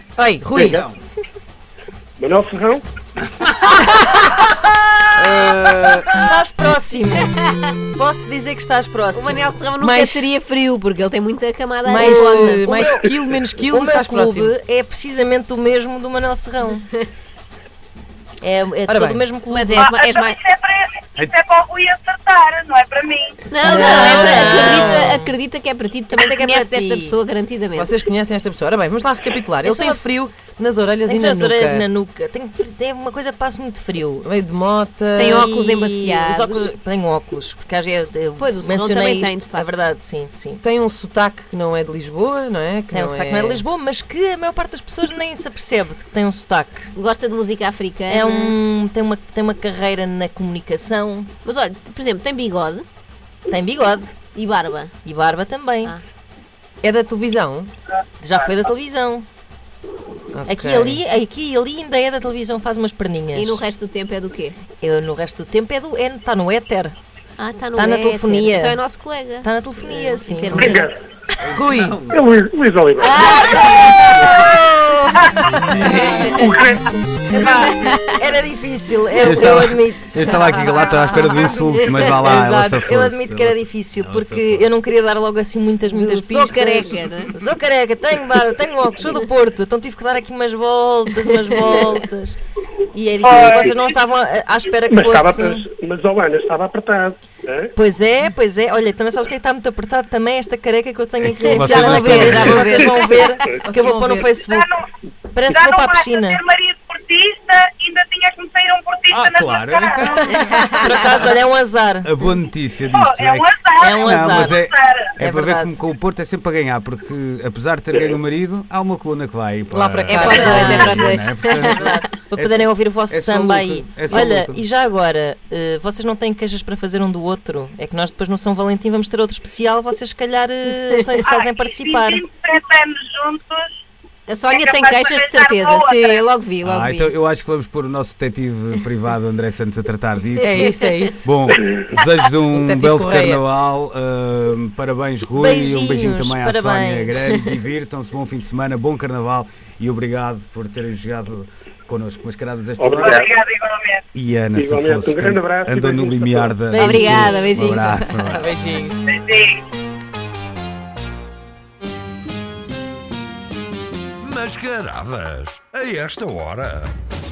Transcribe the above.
Ei, Rui! Manuel Ferrão? Estás próximo. Posso dizer que estás O próximo. Manel Serrão nunca Mais- seria frio, porque ele tem muita camada Mais, adiposa. eh, mais quilo, menos quilo, o meu estás clube próximo. é precisamente o mesmo do Manuel Serrão. É, é Ora sou bem. do mesmo clube. Mas Ah, és, ma- és então mais... Isso é para, isso é para o Rui acertar, não é para mim. Não, não, é para- acredita, acredita que é para ti. Tu também Acredita que é conheces para ti. esta pessoa garantidamente. Vocês conhecem esta pessoa. Ora bem, vamos lá recapitular. Eu Ele sou tem uma- frio nas orelhas Tenho e na as nuca. orelhas na nuca. Tenho, tenho uma coisa que passa muito frio. Meio de mota. Tem E óculos embaciados. os óculos- Tenho óculos, porque às vezes eu, eu Pois, o Serrão mencionei também isto. tem, de facto. É verdade, sim, sim. Tem um sotaque que não é de Lisboa, não é? Que Tem um sotaque não é de Lisboa, mas que a maior parte das pessoas nem se apercebe de que tem um sotaque. Gosta de música africana. É um, tem, uma, tem uma carreira na comunicação, Mas olha, por exemplo, tem bigode tem bigode e barba. e barba também. Ah. É da televisão. Já Ah, foi da televisão. Aqui, Ok. e ali, aqui e ali ainda é da televisão, faz umas perninhas. E no resto do tempo é do quê? Eu, tá no resto do tempo é do, é, está no éter. Ah, está no Tá na éter. telefonia. Tá Então é nosso colega. Está na telefonia, sim. Enfermo. Benga. Rui, É Luís, Luís Oliveira. O grande- Epá, era difícil, eu, Eu eu estava- admito. Eu estava aqui lá, estava à espera do insulto, mas vá lá, ela Exato. safou-se. Eu admito que era difícil, ela porque safou-se. eu não queria dar logo assim muitas, muitas sou pistas. careca, não é? Sou careca, tenho bar, tenho óculos, sou do Porto, então tive que dar aqui umas voltas, umas voltas. E é difícil, Ai. vocês não estavam à à espera que Mas, estava, fosse. mas, mas oh, Ana, estava apertado. né? Pois é, pois é. Olha, também sabes o que é que está muito apertado também esta careca que eu tenho aqui. Vocês Já vão vão ver, ver, já vão vocês ver. vão ver que eu Vocês vou pôr vão no ver. Facebook. Já não- Parece Já que vou não para a basta piscina. ser marido portista, ainda tinhas que meter um portista Ah, na claro, tua casa. então. Por acaso, olha, é um azar. A boa notícia Oh, disto é um que- azar. É um Não, azar. mas é, é, É para ver verdade. como com o Porto é sempre a ganhar, porque apesar de ter ganho o marido, há uma coluna que vai para... Lá para cá. É para os dois, é para os dois. Não é? Portanto, Para É poderem ouvir o vosso é só samba luta, aí. é só Olha, luta. e já agora, eh, vocês não têm queixas para fazer um do outro? É que nós depois no São Valentim vamos ter outro especial, vocês se calhar eh, estão interessados em participar. E 27 anos juntos. A Sónia É tem capaz de tá? queixas de pensar certeza. outra. Sim, eu logo vi, logo ah, vi. então eu acho que vamos pôr o nosso detetive privado André Santos a tratar disso. é isso, é isso. Bom, desejos de um Detetive belo Correia. carnaval. ahm, parabéns, Rui. um beijinho Beijinhos, também à parabéns. Sónia Grande. Divirtam-se, bom fim de semana, bom carnaval e obrigado por terem jogado connosco mascaradas esta Obrigado. hora. Obrigada igualmente. E Ana Igualmente, Safoso, um grande que abraço e andou no beijinhos para limiar da. Beijinhos. Obrigada, Um beijinhos. abraço, um abraço. Beijinhos. Beijinhos. Mascaradas, a esta hora.